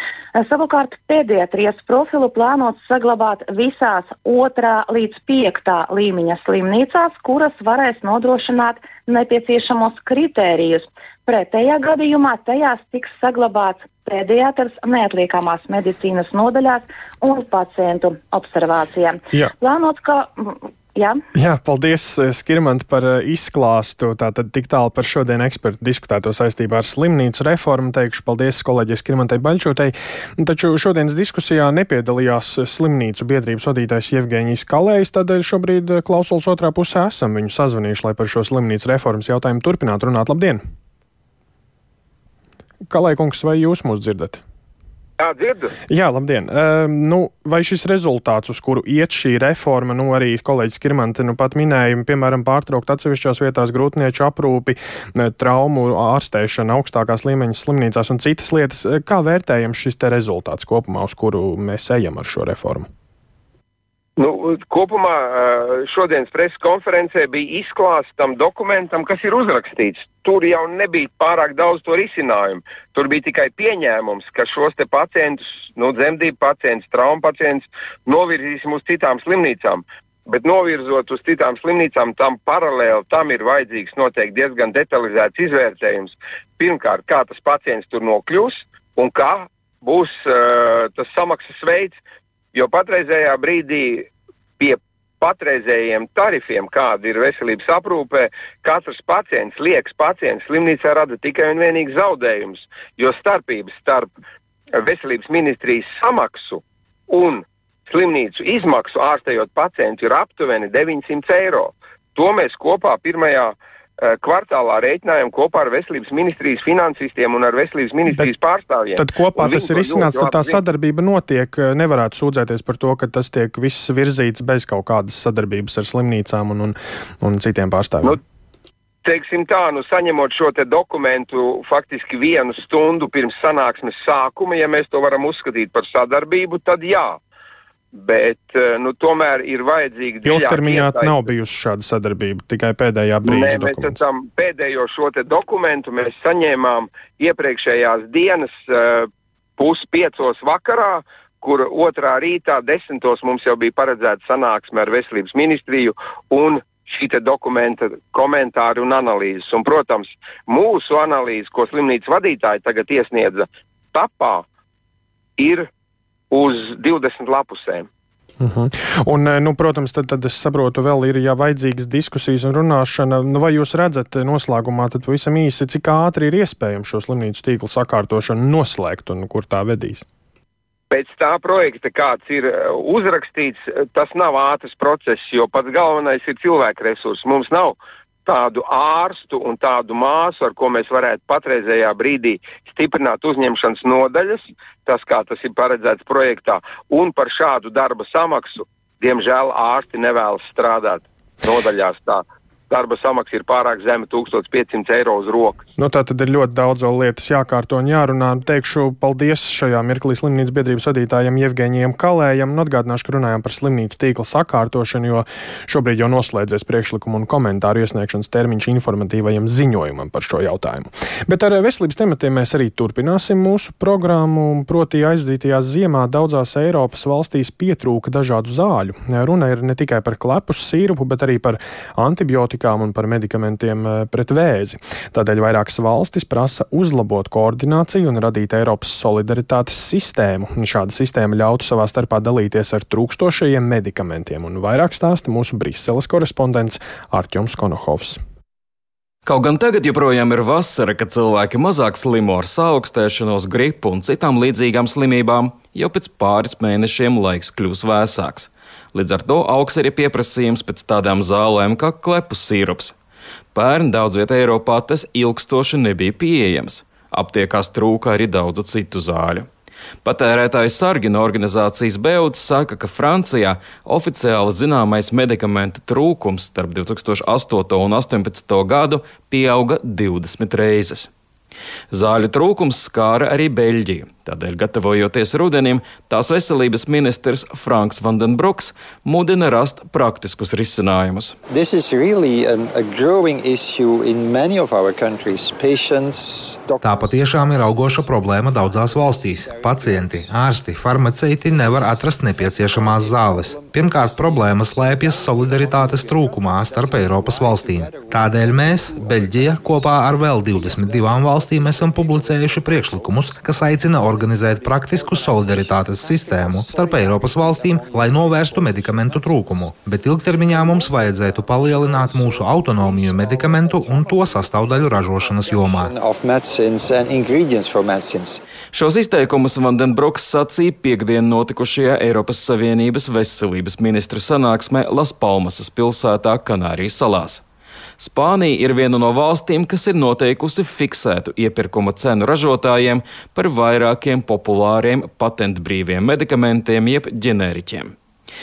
Savukārt pēdējais profilu plānots saglabāt visās otrā līdz piektā līmeņa slimnīcās, kuras varēs nodrošināt nepieciešamos kritērijus. Pretējā gadījumā tajās tiks saglabāts pēdējais neatliekamās medicīnas nodaļās un pacientu observācijām. Plānots, ka Jā. Jā, paldies, eh, Skirmant, par eh, izklāstu. Tātad tik tālu par šodien ekspertu diskutēto saistībā ar slimnīcu reformu. Teikšu paldies kolēģis Skirmantai Baļķotei. Taču šodienas diskusijā nepiedalījās slimnīcu biedrības vadītājs Jevgeņijs Kalējs, tādēļ šobrīd eh, klausulas otrā pusē esam viņu sazvanījuši, lai par šo slimnīcu reformas jautājumu turpinātu runāt. Labdien! Kalējkungs, vai jūs mūs dzirdat? Jā, dzirdu. Jā, labdien. Uh, nu, vai šis rezultāts, uz kuru iet šī reforma, nu arī kolēģis Kirmante nu pat minēja, piemēram, pārtraukt atsevišķās vietās grūtnieču aprūpi, traumu ārstēšanu augstākās līmeņa slimnīcās un citas lietas, kā vērtējams šis te rezultāts kopumā, uz kuru mēs ejam ar šo reformu? Nu, kopumā šodienas preses konferencē bija izklāsts tam dokumentam, kas ir uzrakstīts. Tur jau nebija pārāk daudz to risinājumu. Tur bija tikai pieņēmums, ka šos pacientus, nu, dzemdību pacientus, traumu pacientus novirzīsim uz citām slimnīcām. bet novirzot uz citām slimnīcām, tam paralēli tam ir vajadzīgs noteikti diezgan detalizēts izvērtējums. Pirmkārt, kā tas pacients tur nokļūs un kā būs uh, tas samaksas veids, jo patreizējā brīdī pie patreizējiem tarifiem, kāda ir veselības aprūpē, katrs pacients, liekas pacients, slimnīcā rada tikai un vienīgi zaudējumus, jo starpības starp veselības ministrijas samaksu un slimnīcu izmaksu ārstējot pacientu ir aptuveni 900 eiro. To mēs kopā pirmajā uh, kvartālā rēķinājām kopā ar Veselības ministrijas finansistiem un ar Veselības ministrijas Bet pārstāvjiem. Tad kopā tas ir izsnāts, tad tā sadarbība notiek. Nevarētu sūdzēties par to, ka tas tiek viss virzīts bez kaut kādas sadarbības ar slimnīcām un, un, un citiem pārstāvjiem. Nu, teiksim tā, nu, saņemot šo dokumentu faktiski vienu stundu pirms sanāksmes sākuma, ja mēs to varam uzskatīt par sadarbību, tad jā. Bet eh, nu, tomēr ir vajadzīga. Ilgtermiņā nav bijusi šāda sadarbība, tikai pēdējā brīdī. Nē, mēs esam pēdējo šo dokumentu mēs saņēmām iepriekšējās dienas uh, puspiecos vakarā, kur otrā rītā desmitos mums jau bija paredzēta sanāksme ar veselības ministriju un šī dokumenta komentāri un analīzes. Un, protams, mūsu analīze, ko slimnīcas vadītāji tagad iesniedza tapā, ir uz 20 lapusēm. Uh mhm. -huh. Un, eh, nu, protams, tad, tad es saprotu, vēl ir ja vajadzīgas diskusijas un runāšana. Nu, vai jūs redzat eh, noslēgumā, tad pavisam īsi, cik ātri ir iespējams šo slimnīcu tīklu sakārtošanu noslēgt un kur tā vedīs? Pēc tā projekta, kāds ir eh, uzrakstīts, tas nav ātrs process, jo pats galvenais ir cilvēku resursi. Mums nav tādu ārstu un tādu māsu, ar ko mēs varētu patreizējā brīdī stiprināt uzņemšanas nodaļas, tas kā tas ir paredzēts projektā, un par šādu darba samaksu, diemžēl ārsti nevēlas strādāt nodaļās. Tā darba samaksa ir pārāk zema, 1500 eiro uz rokas. Nu, tā tad ir ļoti daudz lietas jākārto un jārunā. Teikšu paldies šajā mirklī slimnīcas biedrības vadītājam Jevgeņijam Kalējam un atgādināšu, ka runājam par slimnīcu tīkla sakārtošanu, jo šobrīd jau noslēdzies priekšlikumu un komentāru iesniegšanas termiņš informatīvajam ziņojumam par šo jautājumu. Bet ar veselības tematiem mēs arī turpināsim mūsu programmu, proti aizdītajā ziemā daudzās Eiropas valstīs pietrūka dažādu zāļu. Runa ir ne tikai par klepus sīrupu, bet arī par antibiotiku narkotikām un par medikamentiem eh, pret vēzi. Tādēļ vairākas valstis prasa uzlabot koordināciju un radīt Eiropas solidaritātes sistēmu. Šāda sistēma ļautu savā starpā dalīties ar trūkstošajiem medikamentiem, un vairāk stāsta mūsu Briseles korespondents Arķoms Konohovs. Kaut gan tagad joprojām ir vasara, kad cilvēki mazāk slimo ar saaugstēšanos, gripu un citām līdzīgām slimībām, jau pēc pāris mēnešiem laiks kļūs vēsāks. Līdz ar to augs arī pieprasījums pēc tādām zālēm kā klepus sīrups. Pērn daudz vietā Eiropā tas ilgstoši nebija pieejams. Aptiekās trūka arī daudzu citu zāļu. Patērētāju sargi no organizācijas Beuds saka, ka Francijā oficiāli zināmais medikamentu trūkums starp 2008 un 2018 gadu pieauga 20 reizes. Zāļu trūkums skāra arī Beļģiju. Tādēļ, gatavojoties rudenim, tās veselības ministrs Franks Vandenbroks mudina rast praktiskus risinājumus. Really Patients, Tā patiešām ir augoša problēma daudzās valstīs. Pacienti, ārsti, farmaceiti nevar atrast nepieciešamās zāles. Pirmkārt, problēma slēpjas solidaritātes trūkumā starp Eiropas valstīm. Tādēļ mēs, Beļģija, kopā ar vēl 22 valstīm esam publicējuši priekšlikumus, kas aicina organizēt organizēt praktisku solidaritātes sistēmu starp Eiropas valstīm, lai novērstu medikamentu trūkumu, bet ilgtermiņā mums vajadzētu palielināt mūsu autonomiju medikamentu un to sastāvdaļu ražošanas jomā. Šos izteikumus Vandenbroks sacīja piekdien notikušajā Eiropas Savienības veselības ministru sanāksmē Las Palmasas pilsētā Kanārijas salās. Spānija ir viena no valstīm, kas ir noteikusi fiksētu iepirkuma cenu ražotājiem par vairākiem populāriem patentbrīviem medikamentiem jeb ģeneriķiem.